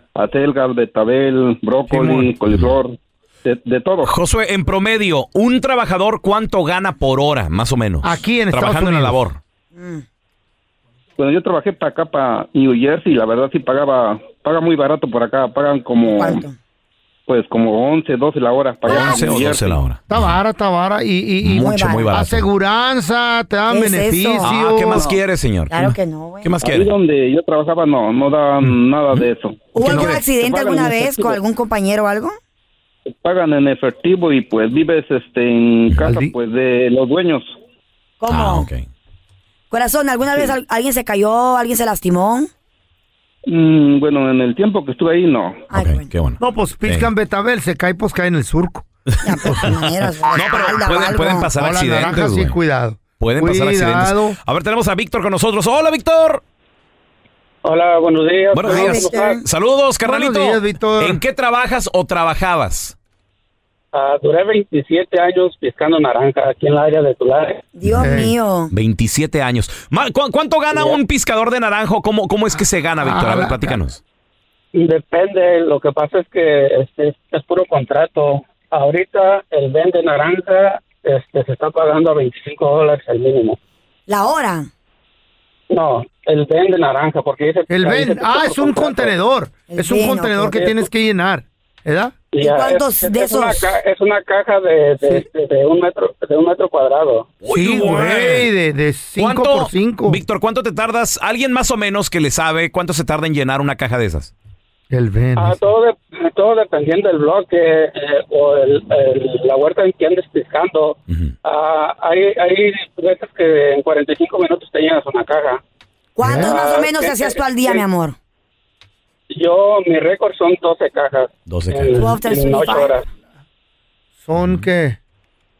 atelgas, betabel, brócoli, coliflor, de, de todo. Josué, en promedio, un trabajador, ¿cuánto gana por hora, más o menos? Aquí en Estados Trabajando en la Unidos. labor. Bueno, yo trabajé para acá, para New Jersey, y la verdad sí pagaba, paga muy barato por acá, pagan como, pues como 11, 12 la hora. Pagaba 11 o 12 la hora. Está vara, está vara. Y, y, y Mucho, muy barato. Aseguranza, te dan beneficios. Ah, ¿Qué más quiere, señor? Claro que no, güey. ¿Qué más Ahí quiere? donde yo trabajaba no, no daban nada de eso. ¿Hubo algún Te accidente pagan alguna en vez efectivo, con algún compañero o algo? te Pagan en efectivo y pues vives este en casa pues de los dueños. ¿Cómo? Ah, Corazón, ¿alguna vez al- alguien se cayó, alguien se lastimó? Mm, bueno, en el tiempo que estuve ahí no. No, pues piscan betabel, se cae, pues cae en el surco. no, pues, pero Pueden, pueden pasar accidentes, güey. cuidado. Pueden pasar Cuidado. accidentes. A ver, tenemos a Víctor con nosotros. Hola, Víctor. Hola, buenos días. Buenos ¿Cómo días. estás? Saludos, carnalito. días, ¿En qué trabajas o trabajabas? Ah, duré 27 años piscando naranja aquí en la área de Tulare. Dios mío. 27 años. Ma- ¿cu- ¿Cuánto gana un pescador de naranjo? ¿Cómo, cómo es que se gana, Víctor? A Ah, ver, platícanos. Depende, lo que pasa es que este, es puro contrato. Ahorita el vende naranja este, se está pagando a 25 dólares el mínimo. La hora. No, el vende naranja, porque dice... El ahí ven, dice ah, por es un contrato. contenedor. Es un contenedor que tienes que llenar, ¿verdad? Ya, es, es Una ca- es una caja de, de, de- de un metro, de un metro cuadrado. Sí, güey, de, de cinco eh. ¿Cuánto, por cinco. Víctor, ¿cuánto te tardas? Alguien más o menos que le sabe cuánto se tarda en llenar una caja de esas. El ven. Ah, todo, de- todo dependiendo del bloque eh, o el- el- la huerta en que andes piscando. Ah, hay, hay veces que en 45 minutos te llenas una caja. ¿Cuántos más o Ah, menos eh, hacías tú eh, al día, eh, mi amor? Yo, mi récord son 12 cajas. 12 cajas. 12 En, en 8 25. horas. Mm. ¿Son qué?